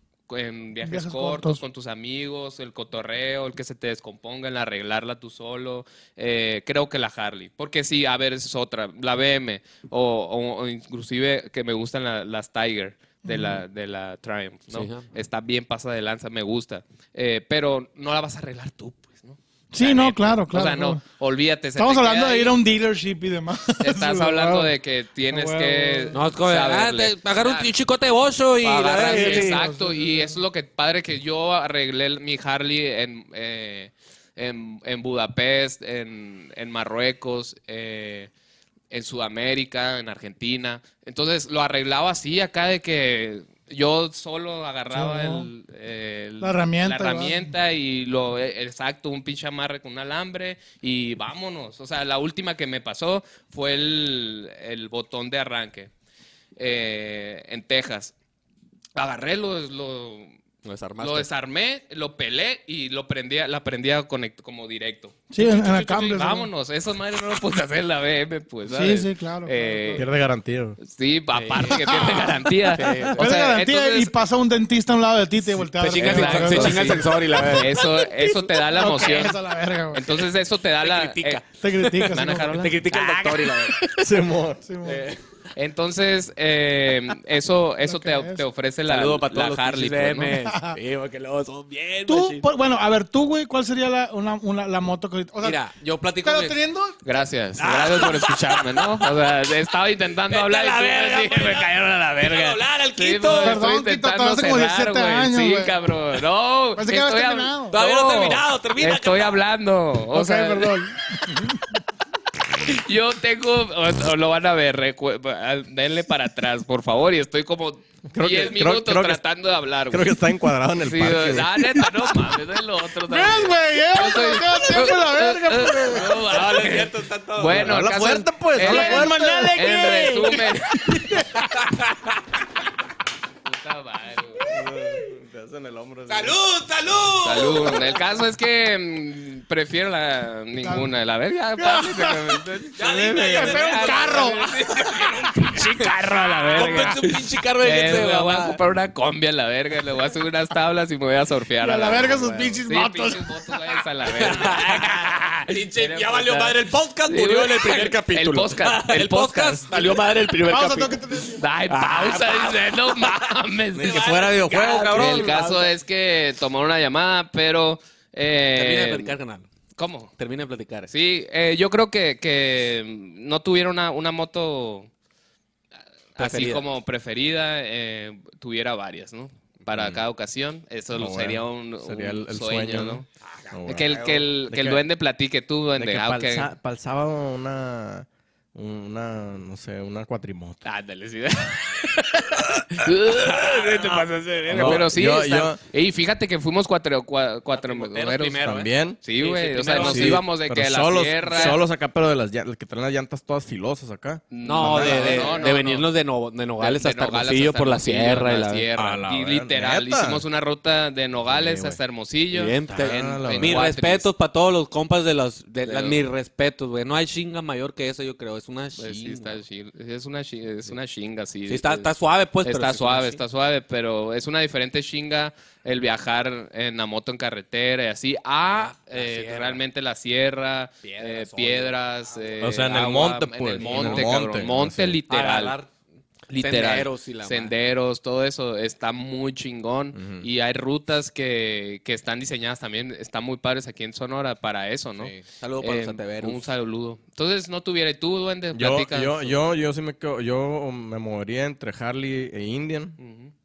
en viajes, Viajes cortos, cortos. con tus amigos, el cotorreo, el que se te descomponga, el arreglarla tú solo. Eh, creo que la Harley, porque sí, a ver, esa es otra, la BM o, o- o inclusive que me gustan la- las Tiger. De la, de la Triumph, ¿no? Sí, ajá. Está bien pasada de lanza, me gusta. Eh, pero no la vas a arreglar tú, pues, ¿no? Sí, La no, neta. claro, O sea, claro, no, claro. olvídate. se Estamos te hablando queda de ir ahí. a un dealership y demás. Estás hablando de que tienes huevo, que. huevo. No, es como de. ah, saberle. te- agarra un chicote de bozo y. Agarra- la- sí, sí. exacto, y eso es lo que padre que yo arreglé mi Harley en, eh, en, en Budapest, en, en Marruecos, eh, en Sudamérica, en Argentina. Entonces lo arreglaba así acá de que yo solo agarraba Sí, ¿no? el, el- La herramienta, la herramienta y lo eh, exacto, un pinche amarre con un alambre y vámonos. O sea, la última que me pasó fue el, el botón de arranque eh, en Texas. Agarré lo, lo, Lo desarmaste. lo desarmé, lo pelé y lo prendía, la prendía conect- como directo. Sí, en, en la cambio. Vámonos, esas madres no lo puedes hacer en la BM, pues. Sí, ¿sabes? sí, claro, claro, Eh, Pierde garantía. güey. Sí, aparte que tiene garantía. O sea, garantía entonces, y pasa un dentista a un lado de ti y te voltea. Se a chinga ver. el- Exacto, se sí. chinga el sensor y la verga. eso, eso te da la Ok, emoción. esa la verga, güey. Entonces eso te da la... critica. eh, Te criticas. ¿me van a ¿no? dejar hablar? Te critica el doctor y la verga. Simón. Sí, mo. Entonces, eh, eso, eso que te, es. te ofrece la, Saludo para la todos los Harley. Harley, pues, ¿no? Sí, porque luego son bien. Tú, pues, machín. por- bueno, a ver, tú, güey, ¿cuál sería la, una, una, la moto que ahorita- O sea, Mira, yo platico pero de- teniendo. Gracias, gracias por escucharme, ¿no? O sea, estaba intentando Ah. Vete hablar a la y verga, sí, me cayeron a la verga. hablar al Sí, Quito. pues, estoy Perdón, Quito, intentando tardaste como cerrar, 17 güey. años, Sí, güey. cabrón, no. Pensé que habías estoy hab- terminado. Todavía no he terminado, termina, Estoy hablando, o ok, sea, perdón. Yo tengo, o- o lo van a ver, recu- denle para atrás, por favor. Y estoy como Creo que- 10 creo- minutos creo que- tratando de hablar. Creo que está encuadrado en el sí, parque. güey. güey. Ah, neta, no mames, es lo otro. ¿Ves, también. güey? ¿Eh? Yo soy- Te queda tiempo la verga, pues. No, No, vale. no es cierto, está todo. Bueno, Habla el caso- fuerte, pues, en- habla fuerte. En resumen. Puta madre, güey. Te hacen el hombro. así. ¡Salud, salud! Salud. El caso es que mm, prefiero la ninguna. La verga. Ya dime, ya Prefiero un carro. Sí, carro a la verga. Cómprate un pinche carro de Eh, gente, güey, voy a mamá. comprar una combi a la verga, le voy a subir unas tablas y me voy a surfear. A la verga sus pinches Sí, motos. pinches motos, váyanse a la verga. Pinche, ya Pero, valió puta. madre el podcast, Sí, murió güey. en el primer capítulo. El podcast, el podcast. valió madre el primer Vamos a capítulo. tocar que Ay, pausa, dice, no mames. Ah, Ni que fuera videojuego, cabrón. El caso es que tomó una llamada, pero... eh, Termina de platicar, canal. ¿Cómo? Termina de platicar. Sí, eh, yo creo que, que no tuviera una, una moto así Preferida. como preferida, eh, tuviera varias, ¿no? Para cada ocasión. Eso Ah, sería un, bueno. Mm. Sería un el- el sueño, sueño, ¿no? ¿no? Ah, bueno. Que el, que el, De que el que- duende platique, tú, De que duende. Ah, para ok. el sábado una, una, no sé, una cuatrimoto. Ándale, sí. Te pasas de verga. No, Pero sí, yo- está- Ey, fíjate que fuimos cuatro, cua- cuatro Cuatrimoteros primero, ¿eh? También. Sí, güey. sí, o sea, primero. nos Sí, íbamos de pero que la solos, sierra... Mm, Solos acá, pero de las llan- que traen las llantas todas filosas acá. No, de, de, no, no, de no. venirnos de, no, de Nogales De- de hasta Nogales Hermosillo hasta por la Hermosillo, sierra. por y la la sierra. A la y verga, literal, ¿neta? hicimos una ruta de Nogales Sí, güey. hasta Hermosillo. Bien, te- Ah, la Mis cuatris. respetos para todos los compas de los... De, De las- los- Mis respetos, güey. No hay chinga mayor que eso, yo creo. Es una chinga. Pues sí, está sí, chi- es una chi- es una chinga, sí. está, Es- está suave, pues. pero está sí es una suave, chinga. está suave, pero es una diferente chinga el viajar en la moto en carretera y así a La eh, sierra. realmente la sierra, eh, Piedras, piedras, hoyos, eh, O sea, en el monte, pues, En el en monte, el cabrón, monte, monte sí. literal. Agarrar Literal. senderos y la madre. Senderos, todo eso está muy chingón. Y hay rutas que, que están diseñadas también, están muy padres aquí en Sonora para eso, ¿no? Em, Sí. Saludo para los santaveros. Un saludo. Entonces, no tuviera y tú, duende, Yo, platica. yo, yo, yo sí me quedo- yo me movería entre Harley e Indian. Ujú.